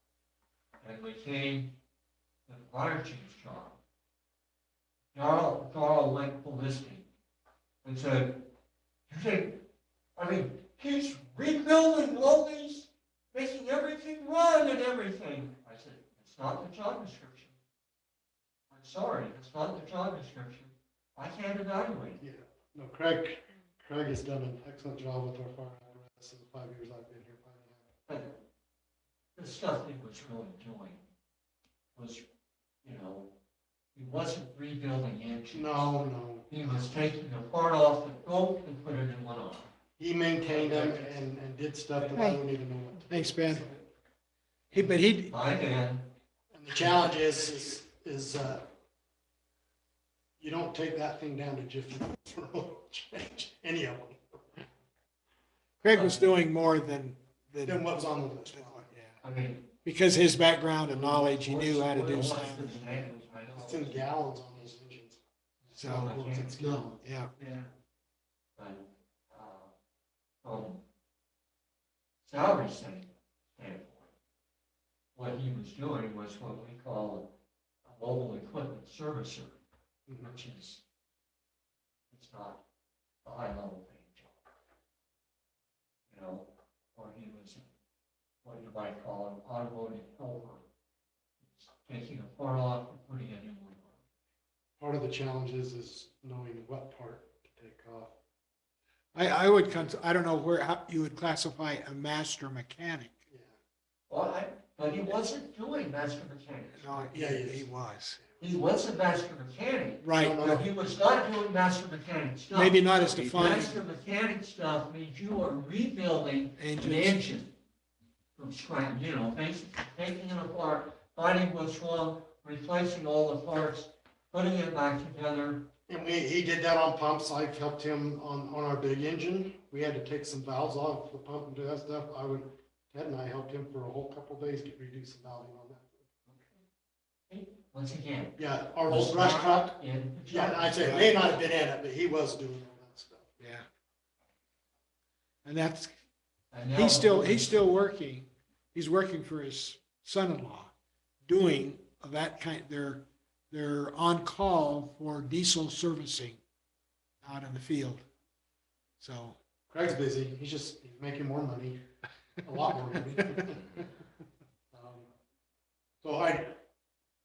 and became the fire chief's job, Darrell, Darrell went ballistic and said, you think, I mean, he's rebuilding all these, making everything run and everything. I said, it's not the job description. I'm sorry, it's not the job description. I can't evaluate it. Yeah, no, Craig, Craig has done an excellent job with our fire apparatus in the five years I've been here. five and a half. But the stuff he was really doing was, you know, he wasn't rebuilding engines. No, no, He was taking a part off the boat and putting it in one on. he maintained them and, and did stuff that I don't even know what. to do. Thanks, Ben. He, but he, My man, And the challenge is, is, is, uh, you don't take that thing down to Jiffy Lube for oil change, any of them, Craig was doing more than, than. than what was on the list. Yeah. I mean. Because his background and knowledge, he knew how to do what's- stuff. what's the name? I don't know. It's in gallons on those engines. So, I can't- No. yeah, Yeah. But, uh, um, salary stand- standpoint, what he was doing was what we call a mobile equipment servicer, which is, it's not a high level paying job. You know, or he was, what you might call an automotive helper, He's taking a part off and putting it in one. Part of the challenge is, is knowing what part to take off. I, I would, cons- I don't know where, how you would classify a master mechanic. Yeah. Well, I, but he wasn't doing master mechanics. No, he, Yeah, he is. he was. He was a master mechanic, Right, No, no, but but he was not doing master mechanic stuff. maybe not as defined. Master mechanic stuff means you are rebuilding an Engines, engine from scratch, you know, basically taking it apart, finding what's wrong, replacing all the parts, putting it back together. And we, he did that on pumps, I helped him on, on our big engine, we had to take some valves off the pump and do that stuff, I would, Ted and I helped him for a whole couple of days to reduce the valving on that. Once again. Yeah, our old brush truck, in the Yeah, truck. and I'd say it may not have been in it, but he was doing all that stuff. yeah. And that's, And now- he's still, he's still working, he's working for his son-in-law, doing that kind, they're, they're on call for diesel servicing out in the field. So, Craig's busy, he's just he's making more money, a lot more money. Um, So I,